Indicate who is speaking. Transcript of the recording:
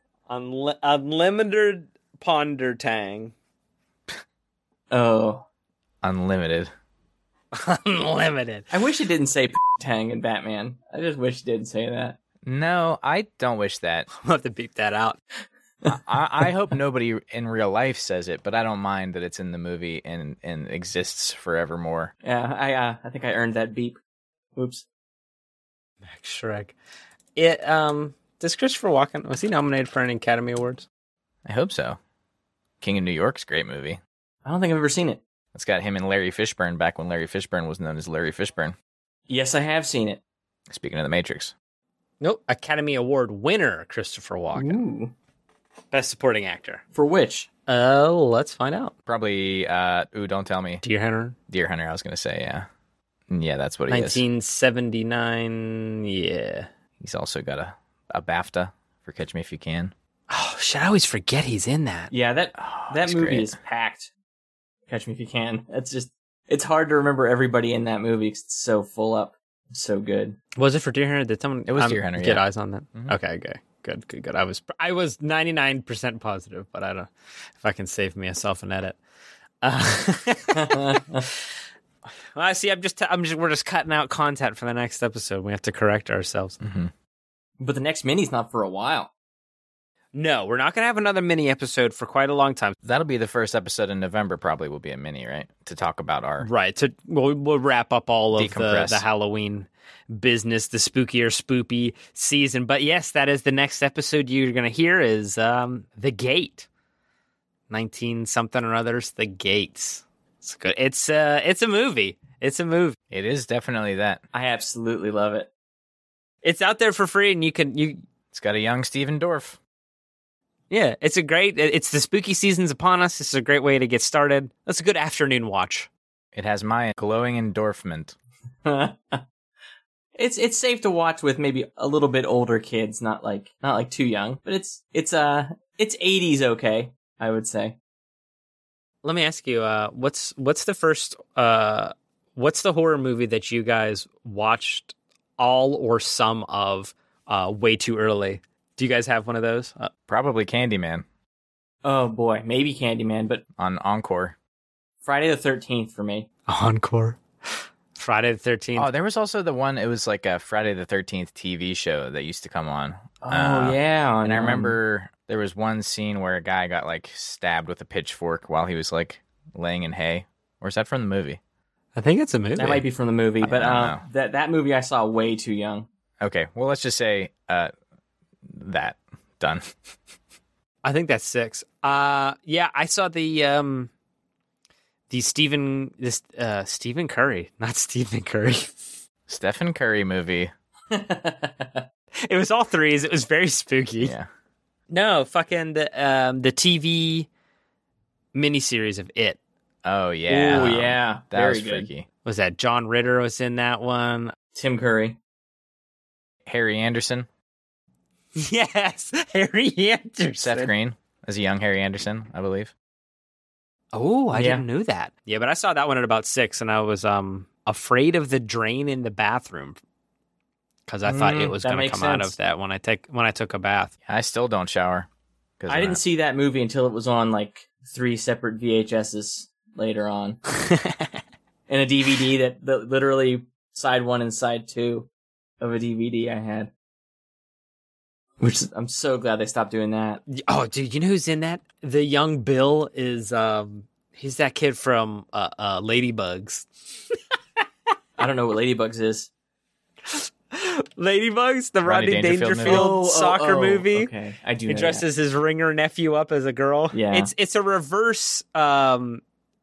Speaker 1: Unli- unlimited ponder tang,
Speaker 2: Oh,
Speaker 3: unlimited
Speaker 1: unlimited.
Speaker 2: I wish it didn't say p- Tang and Batman. I just wish it didn't say that.
Speaker 3: no i don't wish that
Speaker 1: We'll have to beep that out.
Speaker 3: I, I hope nobody in real life says it but i don't mind that it's in the movie and and exists forevermore
Speaker 2: Yeah, I uh, I think I earned that beep. Oops.
Speaker 1: Max Shrek. It um does Christopher Walken was he nominated for any Academy Awards?
Speaker 3: i hope so king of new york's a great movie
Speaker 2: I don't think I've ever seen it.
Speaker 3: it's got him and larry fishburne back when larry fishburne was known as larry fishburne
Speaker 2: Yes, I have seen it.
Speaker 3: speaking of the matrix
Speaker 1: Nope. Academy Award winner Christopher Walken,
Speaker 2: Ooh.
Speaker 1: best supporting actor.
Speaker 2: For which?
Speaker 1: Oh, let's find out.
Speaker 3: probably uh ooh don't tell me
Speaker 1: Deer Hunter,
Speaker 3: deer hunter i was gonna say yeah yeah that's what he is
Speaker 1: nineteen seventy nine. Yeah.
Speaker 3: he's also got a, a bafta for catch me if you can
Speaker 1: Oh shit! I always forget he's in that.
Speaker 2: Yeah, that that
Speaker 3: that's
Speaker 2: movie
Speaker 3: great.
Speaker 2: is packed. Catch me if you can. That's just it's hard to remember everybody in that movie 'cause it's so full up. It's so good.
Speaker 1: Was it for Deer Hunter? Did someone?
Speaker 3: It was
Speaker 1: um,
Speaker 3: Deer Hunter,
Speaker 1: Get
Speaker 3: yeah.
Speaker 1: eyes on that.
Speaker 3: Mhm.
Speaker 1: Okay. Okay. Good. Good. Good. I was I was ninety nine percent positive, but I don't. If I can save myself an edit. Uh, Well, I see. I'm just. I'm just. We're just cutting out content for the next episode. We have to correct ourselves.
Speaker 3: mm-hmm.
Speaker 2: But the next mini's not for a while.
Speaker 1: No, we're not going to have another mini episode for quite a long time.
Speaker 3: That'll be the first episode in November. Probably will be a mini, right? To talk about our
Speaker 1: Right. So we'll, we'll wrap up all of the,
Speaker 3: Decompress.
Speaker 1: the Halloween business, the spooky or spoopy season. But yes, that is the next episode you're going to hear is um, the Gate, nineteen something or others. The Gates. It's good. It's uh, it's a movie. It's a movie.
Speaker 3: It is definitely that.
Speaker 2: I absolutely love it.
Speaker 1: It's out there for free, and you can you
Speaker 3: It's got a young Steven Dorff.
Speaker 1: Yeah, it's a great. It's the spooky season's upon us. It's a great way to get started. That's a good afternoon watch.
Speaker 3: It has my glowing endorphment.
Speaker 2: it's it's safe to watch with maybe a little bit older kids, not like not like too young, but it's it's uh it's 80s okay, I would say.
Speaker 1: Let me ask you, uh, what's what's the first, uh, what's the horror movie that you guys watched all or some of uh, way too early? Do you guys have one of those? Uh,
Speaker 3: Probably Candyman
Speaker 2: Oh boy, maybe Candyman, but
Speaker 3: on Encore.
Speaker 2: Friday the 13th for me.
Speaker 1: Encore, Friday the Thirteenth.
Speaker 3: Oh, there was also the one. It was like a Friday the Thirteenth TV show that used to come on.
Speaker 2: Oh
Speaker 3: Uh,
Speaker 2: yeah, on,
Speaker 3: and I
Speaker 2: um,
Speaker 3: remember There was one scene where a guy got like stabbed with a pitchfork while he was like laying in hay. Or is that from the movie?
Speaker 1: I think it's a movie.
Speaker 2: That might be from the movie, but
Speaker 3: don't
Speaker 2: uh,
Speaker 3: know.
Speaker 2: that that movie I saw way too young.
Speaker 3: Okay, well let's just say uh that done.
Speaker 1: I think that's six. Uh yeah, I saw the um the Stephen this uh Stephen Curry, not Stephen Curry.
Speaker 3: Stephen Curry movie.
Speaker 1: it was all threes. It was very spooky.
Speaker 3: Yeah.
Speaker 1: No, fucking the um the TV miniseries of it.
Speaker 3: Oh yeah.
Speaker 2: Oh yeah,
Speaker 3: That
Speaker 2: very
Speaker 3: was
Speaker 2: good.
Speaker 3: freaky.
Speaker 1: Was that John Ritter was in that one?
Speaker 2: Tim Curry.
Speaker 3: Harry Anderson,
Speaker 1: Yes, Harry Anderson.
Speaker 3: Seth Green as a young Harry Anderson, I believe.
Speaker 1: Oh, I
Speaker 2: Yeah.
Speaker 1: didn't know that. Yeah, but I saw that one at about six, and I was um afraid of the drain in the bathroom because I thought it
Speaker 2: Mm,
Speaker 1: was
Speaker 2: that
Speaker 1: going to
Speaker 2: makes
Speaker 1: come out of
Speaker 2: sense.
Speaker 1: that when I take when I took a bath.
Speaker 3: I still don't shower. 'cause of
Speaker 2: I didn't
Speaker 3: that.
Speaker 2: see that movie until it was on like three separate VHSs later on, and a DVD that, that literally side one and side two of a DVD I had. Which I'm so glad they stopped doing that.
Speaker 1: oh, dude, you know who's in that? The young Bill is um he's that kid from uh, uh Ladybugs.
Speaker 2: I don't know what Ladybugs is.
Speaker 1: Ladybugs, the
Speaker 3: Rodney
Speaker 1: Rodney,
Speaker 3: Dangerfield
Speaker 1: Dangerfield,
Speaker 3: movie.
Speaker 2: Oh,
Speaker 1: soccer movie.
Speaker 2: Okay, I do.
Speaker 1: He
Speaker 2: know that.
Speaker 1: oh, dresses his ringer nephew up as a girl.
Speaker 2: Yeah.
Speaker 1: it's it's a reverse. um